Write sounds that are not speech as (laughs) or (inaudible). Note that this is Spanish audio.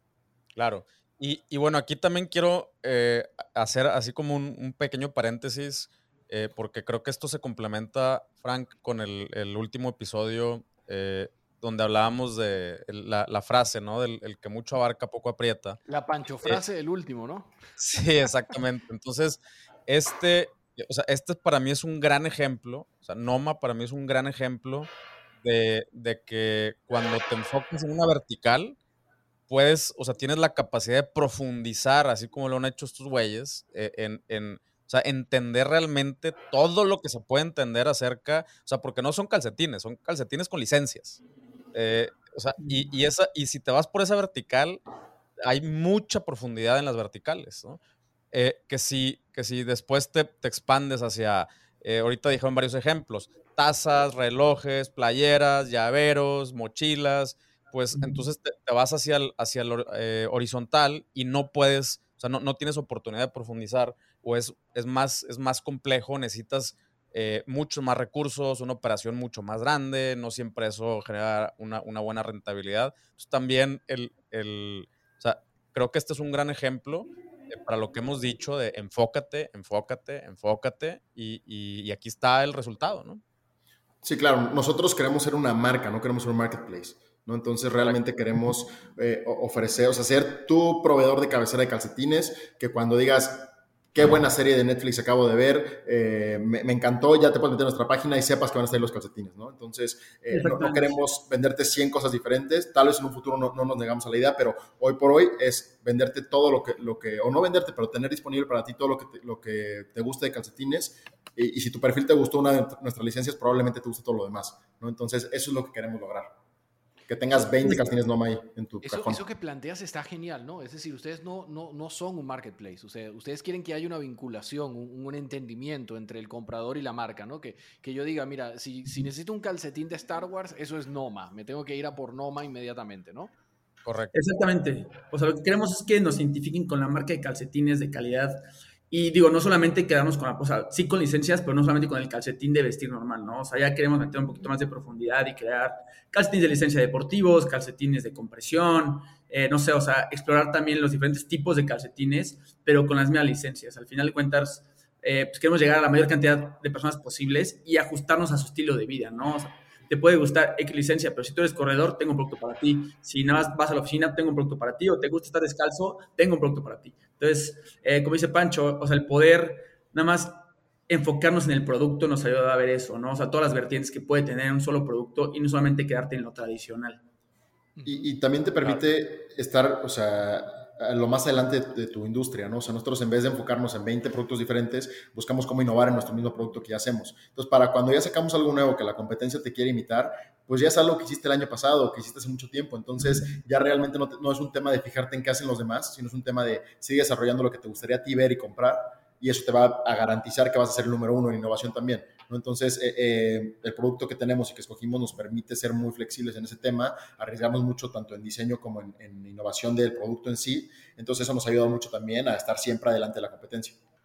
Claro. Y, y, bueno, aquí también quiero eh, hacer así como un, pequeño paréntesis, eh, porque creo que esto se complementa, Frank, con el, el último episodio donde hablábamos de la, frase, ¿no? Del el que mucho abarca, poco aprieta. La pancho frase del último, ¿no? (laughs) Sí, exactamente. Entonces, este, o sea, este para mí es un gran ejemplo, o sea, Noma para mí es un gran ejemplo de, que cuando te enfocas en una vertical, puedes, o sea, tienes la capacidad de profundizar, así como lo han hecho estos güeyes, eh, en, en o sea, entender realmente todo lo que se puede entender acerca, o sea, porque no son calcetines, son calcetines con licencias. Eh, o sea, y, esa, y si te vas por esa vertical, hay mucha profundidad en las verticales, ¿no? Eh, que, si, que si después te, te expandes hacia, eh, ahorita dijeron varios ejemplos, tazas, relojes, playeras, llaveros, mochilas, pues entonces te, vas hacia el, hacia el horizontal y no puedes, o sea, no, no, tienes oportunidad de profundizar o es, es, más, es más complejo, necesitas eh, muchos más recursos, una operación mucho más grande, no siempre eso genera una, buena rentabilidad. Entonces, también el, el, o sea, creo que este es un gran ejemplo para lo que hemos dicho de enfócate, enfócate, enfócate y, y, aquí está el resultado, ¿no? Sí, claro, nosotros queremos ser una marca, no queremos ser un marketplace. ¿no? Entonces realmente queremos eh, ofrecer, o sea, ser tu proveedor de cabecera de calcetines, que cuando digas, Qué buena serie de Netflix acabo de ver, eh, me, encantó, ya te puedes meter en nuestra página y sepas que van a estar los calcetines, ¿no? Entonces, eh, no, queremos venderte 100 cosas diferentes, tal vez en un futuro no, nos negamos a la idea, pero hoy por hoy es venderte todo lo que, lo que o no venderte, pero tener disponible para ti todo lo que te, lo que te guste de calcetines y, y si tu perfil te gustó una de nuestras licencias, probablemente te guste todo lo demás, ¿no? Entonces, eso es lo que queremos lograr que tengas 20 calcetines Noma ahí en tu eso, Eso que planteas está genial, ¿no? Es decir, ustedes no, no, no son un marketplace, ustedes, ustedes quieren que haya una vinculación, un, entendimiento entre el comprador y la marca, ¿no? Que, que yo diga, mira, si, si necesito un calcetín de Star Wars, eso es Noma, me tengo que ir a por Noma inmediatamente, ¿no? Correcto. Exactamente. O sea, lo que queremos es que nos identifiquen con la marca de calcetines de calidad y digo, no solamente quedarnos con la, o sea, sí con licencias, pero no solamente con el calcetín de vestir normal, ¿no? O sea, ya queremos meter un poquito más de profundidad y crear calcetines de licencia deportivos, calcetines de compresión, eh, no sé, o sea, explorar también los diferentes tipos de calcetines, pero con las mismas licencias. Al final de cuentas, eh, pues queremos llegar a la mayor cantidad de personas posibles y ajustarnos a su estilo de vida, ¿no? O sea, te puede gustar X licencia, pero si tú eres corredor, tengo un producto para ti. Si nada más vas a la oficina, tengo un producto para ti. O te gusta estar descalzo, tengo un producto para ti. Entonces, eh, como dice Pancho, o sea, el poder nada más enfocarnos en el producto nos ayuda a ver eso, ¿no? O sea, todas las vertientes que puede tener un solo producto y no solamente quedarte en lo tradicional. Y, también te permite estar, o sea, lo más adelante de tu industria, ¿no? O sea, nosotros en vez de enfocarnos en 20 productos diferentes, buscamos cómo innovar en nuestro mismo producto que ya hacemos. Entonces, para cuando ya sacamos algo nuevo que la competencia te quiere imitar, pues ya es algo que hiciste el año pasado, que hiciste hace mucho tiempo. Entonces, ya realmente no, no es un tema de fijarte en qué hacen los demás, sino es un tema de seguir desarrollando lo que te gustaría a ti ver y comprar y eso te va a garantizar que vas a ser el número uno en innovación también. Entonces, eh, eh, el producto que tenemos y que escogimos nos permite ser muy flexibles en ese tema, arriesgamos mucho tanto en diseño como en, innovación del producto en sí, entonces eso nos ha ayudado mucho también a estar siempre adelante de la competencia.